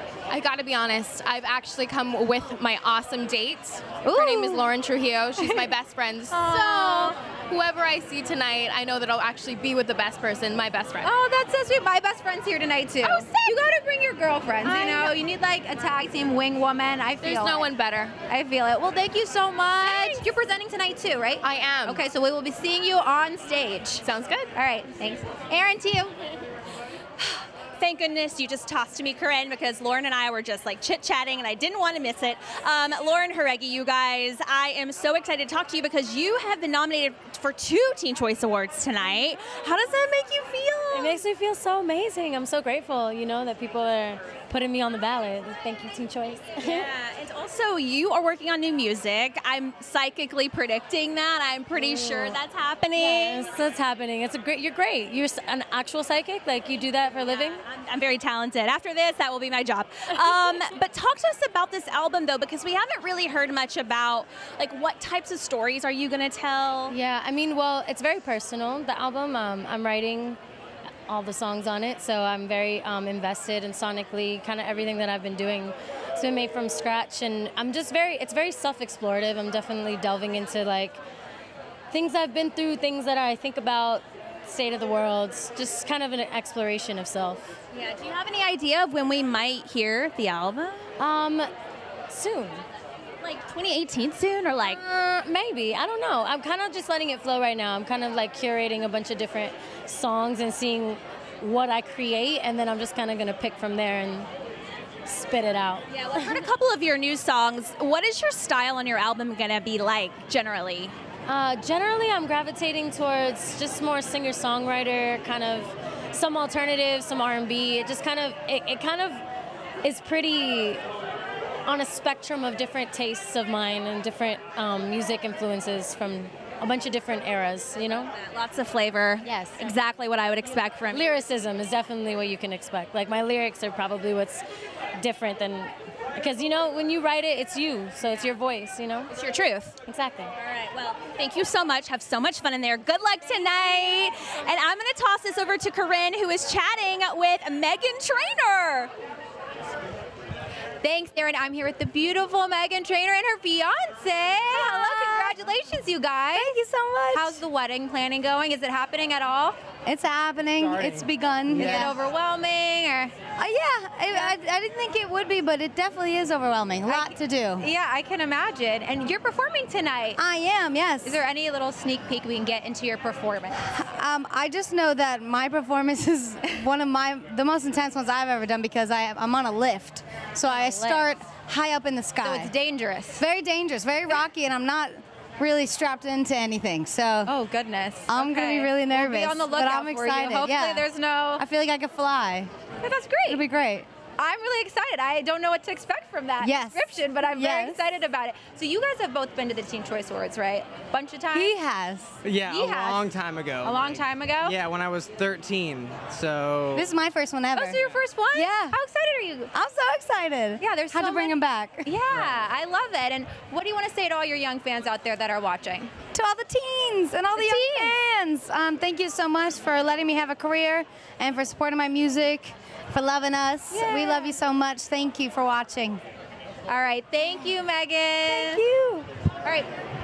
I gotta be honest, I've actually come with my awesome date. Her name is Lauren Trujillo. She's my best friend. so, whoever I see tonight, I know that I'll actually be with the best person, my best friend. Oh, that's so sweet. My best friend's here tonight too. Oh, You gotta bring your girlfriends. You I know, know. you need like a tag team wing woman. I feel There's no it. one better. I feel it. Well, thank you so much. You're presenting tonight too, right? I am. Okay, so we will be seeing you on stage. Sounds good. All right, thanks. Aaron, to you. Thank goodness you just tossed me, Corinne, because Lauren and I were just like chit chatting and I didn't want to miss it. Um, Lauren Heregi, you guys, I am so excited to talk to you because you have been nominated for two Teen Choice Awards tonight. How does that make you feel? It makes me feel so amazing. I'm so grateful, you know, that people are putting me on the ballot. Thank you, Team Choice. yeah, and also you are working on new music. I'm psychically predicting that. I'm pretty sure Ooh. that's happening. Oh. Yes, that's happening. It's a great. You're great. You're s- an actual psychic. Like you do that for a living. I'm, I'm very talented. After this, that will be my job. Um, but talk to us about this album though, because we haven't really heard much about like what types of stories are you gonna tell? Yeah, I mean, well, it's very personal. The album, um, I'm writing all the songs on it, so I'm very um, invested in sonically, kind of everything that I've been doing. It's been made from scratch, and I'm just very, it's very self explorative. I'm definitely delving into like things I've been through, things that I think about, state of the world, just kind of an exploration of self. Yeah. Do you have any idea of when we might hear the album? Um, soon. Like 2018 soon, or like Uh, maybe I don't know. I'm kind of just letting it flow right now. I'm kind of like curating a bunch of different songs and seeing what I create, and then I'm just kind of gonna pick from there and spit it out. Yeah, well, I heard a couple of your new songs. What is your style on your album gonna be like generally? Uh, generally, I'm gravitating towards just more singer-songwriter kind of some alternative, some R&B. It just kind of it, it kind of is pretty on a spectrum of different tastes of mine and different um, music influences from a bunch of different eras. You know. Lots of flavor. Yes. Exactly what I would expect from lyricism is definitely what you can expect. Like my lyrics are probably what's different than because you know when you write it, it's you, so it's your voice. You know, it's your truth. Exactly. All right, well, thank you so much. Have so much fun in there. Good luck tonight. And I'm going to toss this over to Corinne, who is chatting with Megan Trainer. Thanks, Aaron. I'm here with the beautiful Megan Trainer and her fiance. Hello, congratulations, you guys. Thank you so much. How's the wedding planning going? Is it happening at all? It's happening. It's begun. Is it overwhelming or? Uh, yeah, I, I, I didn't think it would be, but it definitely is overwhelming. A lot to do. Yeah, I can imagine. And you're performing tonight. I am, yes. Is there any little sneak peek we can get into your performance? Um, I just know that my performance is one of my the most intense ones I've ever done because I, I'm on a lift, so I start high up in the sky. So it's dangerous. Very dangerous. Very rocky, and I'm not really strapped into anything. So. Oh goodness. I'm gonna be Okay. really We'll nervous. be on the but lookout I'm for you. excited. Hopefully yeah. there's no. I feel like I could fly. That's great. It'll be great. I'm really excited. I don't know what to expect from that Yes. description, but I'm very Yes. excited about it. So you guys have both been to the Teen Choice Awards, right? Bunch of times. He has. Yeah, He a has. long time ago. A long time ago. Yeah, when I was 13. So This is my first one ever. Oh, so your first one? Yeah. How excited are you? I'm so excited. Yeah, there's Had so to bring him back. Yeah, I love it. And what do you want to say to all your young fans out there that are watching? To all the teens and all the, young fans, um, thank you so much for letting me have a career and for supporting my music, for loving us. We love you so much. Thank you for watching. All right, thank you, Megan. Thank you. All right,